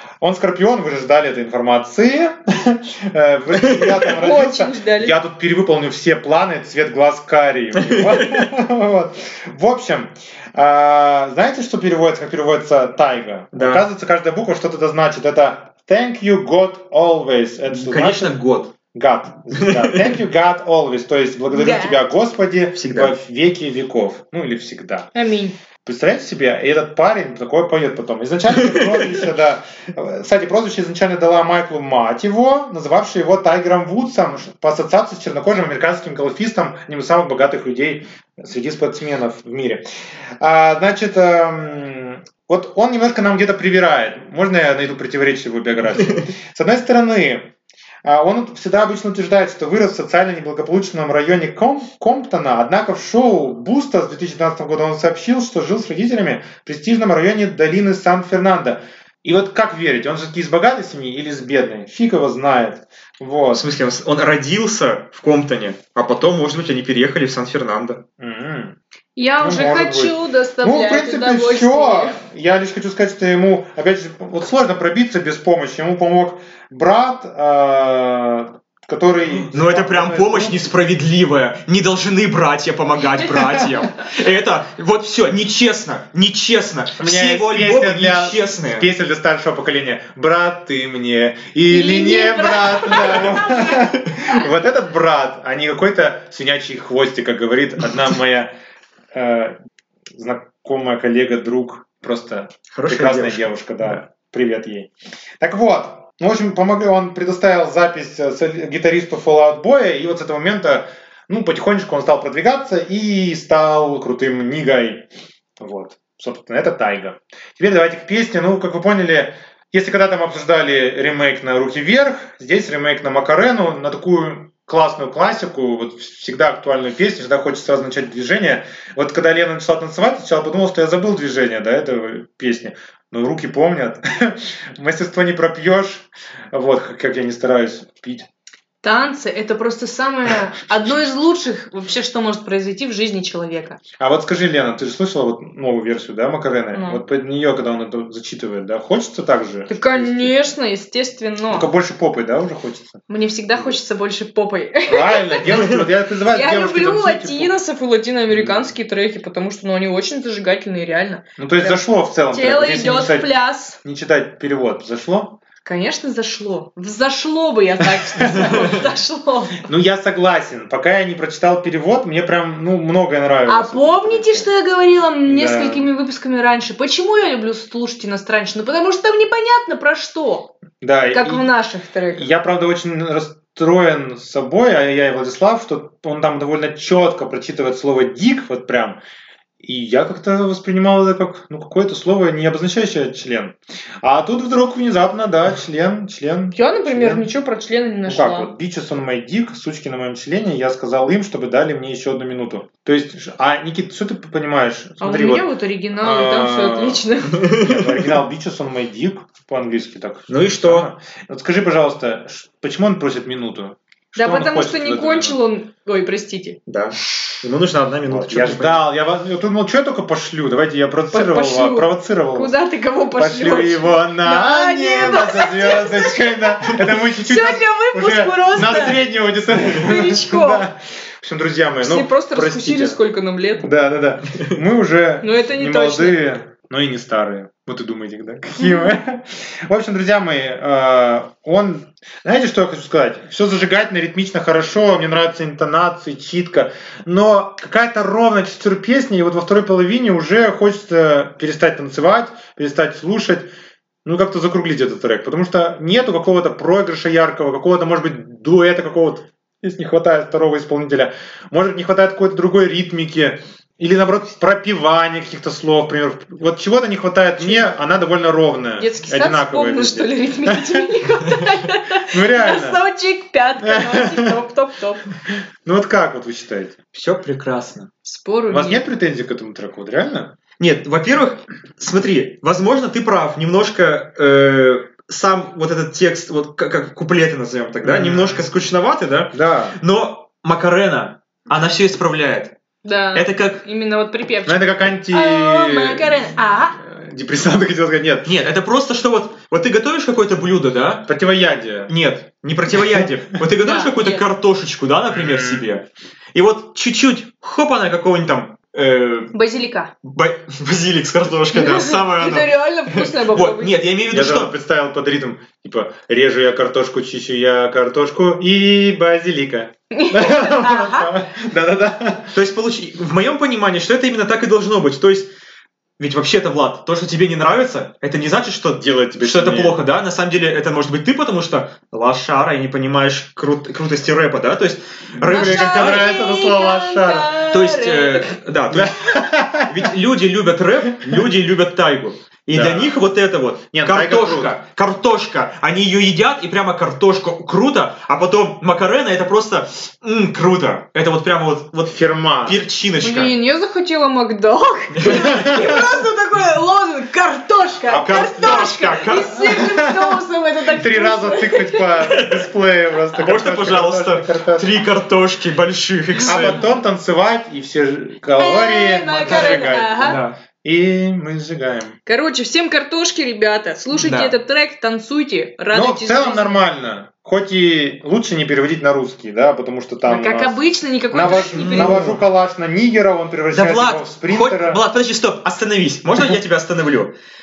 Он Скорпион, вы же ждали этой информации. Э, В 89-м родился. Очень ждали. Я тут перевыполню все планы, цвет глаз карий. Вот. В общем, а, знаете, что переводится, как переводится тайга? Да. Оказывается, каждая буква что-то это значит. Это thank you God always. Это что Конечно, значит? год. God. Да. Thank you, God, always. То есть, благодарю Да. тебя, Господи, Всегда. во веки веков. Ну, или всегда. Аминь. Представляете себе, и этот парень такой поет потом. Изначально прозвище, да. Кстати, прозвище изначально дала Майклу мать его, называвшая его Тайгером Вудсом ш- по ассоциации с чернокожим американским голфистом, одним из самых богатых людей среди спортсменов в мире. А, значит, эм, вот он немножко нам где-то привирает. Можно я найду противоречие в его биографии? С одной стороны, а, он всегда обычно утверждает, что вырос в социально неблагополучном районе Ком- Комптона, однако в шоу «Буста» с 2012 года он сообщил, что жил с родителями в престижном районе долины Сан-Фернандо. И вот как верить, он все-таки из богатой семьи или из бедной? Фиг его знает. В Вот. смысле, он с- он родился в Комптоне, а потом, может быть, они переехали в Сан-Фернандо. М. Я Ну, уже может хочу Ну, в доставлять принципе, удовольствие. все. Я лишь хочу сказать, что ему, опять же, вот сложно пробиться без помощи. Ему помог брат, э, который... Но это прям помощь несправедливая. Не должны братья помогать братьям. Это вот все нечестно, нечестно. У меня Все есть его песня альбомы для- нечестные. Песня для старшего поколения. Брат ты мне или не брат. да. Вот этот брат, а не какой-то свинячий хвостик, как говорит одна моя э, знакомая коллега, друг, просто Хорошая Прекрасная девушка. девушка, да. Привет ей. Так вот, ну, в общем, помог... он предоставил запись э, сол- гитаристу Fallout Boy, и вот с этого момента, ну, потихонечку он стал продвигаться и стал крутым нигой. Вот. Собственно, это Тайга. Теперь давайте к песне. Ну, как вы поняли, если когда-то мы обсуждали ремейк на «Руки вверх», здесь ремейк на «Макарену», на такую классную классику, вот всегда актуальную песню, всегда хочется сразу начать движение. Вот когда Лена начала танцевать, сначала подумал, что я забыл движение до этого песни. Но Ну, руки помнят. Мастерство не пропьешь. Вот, как как я не стараюсь пить. Танцы это просто самое одно из лучших вообще, что может произойти в жизни человека. А вот скажи, Лена, ты же слышала вот новую версию, да, Макарены? Ну. Вот под нее, когда он это зачитывает, да, хочется так же? Да, конечно, естественно. Только больше попой, да, уже хочется? Мне всегда хочется больше попой. Правильно, девушки, вот я призываю Я девушки типа. люблю танцуйте поп- латиносов и латиноамериканские треки, потому что ну, они очень зажигательные, реально. Ну, то есть Прям зашло в целом. Тело трек, если не идет в читать- пляс. Не читать перевод, зашло? Конечно, зашло. Взошло бы, я так сказала. Взошло. Ну, я согласен. Пока я не прочитал перевод, мне прям, ну, многое нравилось. А помните, что я говорила несколькими несколькими выпусками раньше? Почему я люблю слушать иностранщину? Потому что там непонятно про что, Да, как и- в наших треках. Я, правда, очень расстроен собой, а я и Владислав, что он там довольно четко прочитывает слово «дик», вот прям. И я как-то воспринимал это как ну, какое-то слово, не обозначающее член. А тут вдруг внезапно, да, член, член. Я, например, Член. ничего про члена не Ну нашла. как вот, бичес он мой дик, сучки на моем члене, я сказал им, чтобы дали мне еще одну минуту. То есть, ш- а, Никит, что ты понимаешь? а у Смотри, меня вот, вот оригинал, и там все А, отлично. нет, оригинал бичес он мой дик, по-английски так. Ну и что? Ага. Вот скажи, пожалуйста, ш- почему он просит минуту? Да Что он потому хочет что в не эту кончил он... Ой, простите. Да. Ему нужна одна минуту? минута. Вот, я ждал, я вас, я тут мол, что я только пошлю, давайте я провоцировал Пошлю. вас, провоцировал вас. Куда ты кого Пошлю пошлешь? его на На небо небо. со звездочкой. на- Это мы чуть-чуть Сегодня выпуск уже на просто... среднего Новичков. Да. В общем, друзья мои, Все ну, просто простите. раскусили, сколько нам лет. Да, да, да. Мы уже Но Ну, это не не точно. молодые, но и не старые. Вот и думаете, да? Какие мы. В общем, друзья мои, э, он... Знаете, что я хочу сказать? Все зажигательно, ритмично, хорошо, мне нравятся интонации, читка, но какая-то ровная текстура песни, и вот во второй половине уже хочется перестать танцевать, перестать слушать, ну, как-то закруглить этот трек, потому что нету какого-то проигрыша яркого, какого-то, может быть, дуэта какого-то, если не хватает второго исполнителя, может быть, не хватает какой-то другой ритмики, или, наоборот, пропивания каких-то слов, например. Вот чего-то не хватает мне, она довольно ровная. Детский и сад одинаковая вспомнил, везде. что ли, ритмики тебе не хватает. Ну, реально. Носочек, пятка, носик, топ-топ-топ. Ну, вот как вот вы считаете? Все прекрасно. У Спору вас нет нет. претензий к этому треку? Вот реально? Нет, во-первых, смотри, возможно, ты прав, немножко э, сам вот этот текст, вот как, как куплеты назовем тогда, Мгм. немножко скучноватый, да? Да. Но Макарена, она все исправляет. Да. Это как... Именно Ну, вот припевчик. это как анти... О, Макарена. А? э, Депрессант, хотел сказать. Нет. Нет, это просто что вот... Вот ты готовишь какое-то блюдо, да? Противоядие. Нет, не противоядие. Вот ты готовишь Да, какую-то нет. картошечку, да, например, Мгм. себе, и вот чуть-чуть, хоп, она какого-нибудь там э, Базилика. ба- базилик с картошкой, да, самое оно. Это реально вкусная Вот, бобовая. нет, я имею в Я виду, даже что... представил под ритм, типа, режу я картошку, чищу я картошку и базилика. Ага. Да-да-да. То есть, получ- в моем понимании, что это именно так и должно быть. То есть, ведь вообще-то, Влад, то, что тебе не нравится, это не значит, что Делает тебе что это сильнее. плохо, да? На самом деле, это может быть ты, потому что лошара и не понимаешь крут- крутости рэпа, да? То есть, рэп- Мне как-то Лошары, нравится это слово лошара. то есть, э, да, то есть, ведь люди любят рэп, люди любят тайгу. И Да. для них вот это вот, Нет, тайга картошка, картошка, они ее едят, и прямо картошку, круто, а потом макарена, это просто, м, круто, это вот прямо вот, вот Фирма. перчиночка. Блин, я захотела Макдак. И Просто такой лозунг «Картошка! А картошка, Картошка!» И с сырным соусом это так Три раза вкусно. тыкать по дисплею просто. Можно, Картошка, пожалуйста, картошка, картошка. Три картошки больших, эм. А XL. потом танцевать и все ж- калории Эй, макароны, сжигать. ага. Да. И мы сжигаем. Короче, всем картошки, ребята. Слушайте Да. этот трек, танцуйте, Но в радуйтесь. целом жизни. нормально. Хоть и лучше не переводить на русский, да, потому что там... А как у нас обычно, никакой навож- трек не переводит. Навожу калаш на нигера, он Да, превращает его в Влад, спринтера. хоть- Влад, подожди, стоп, остановись. Можно я тебя остановлю?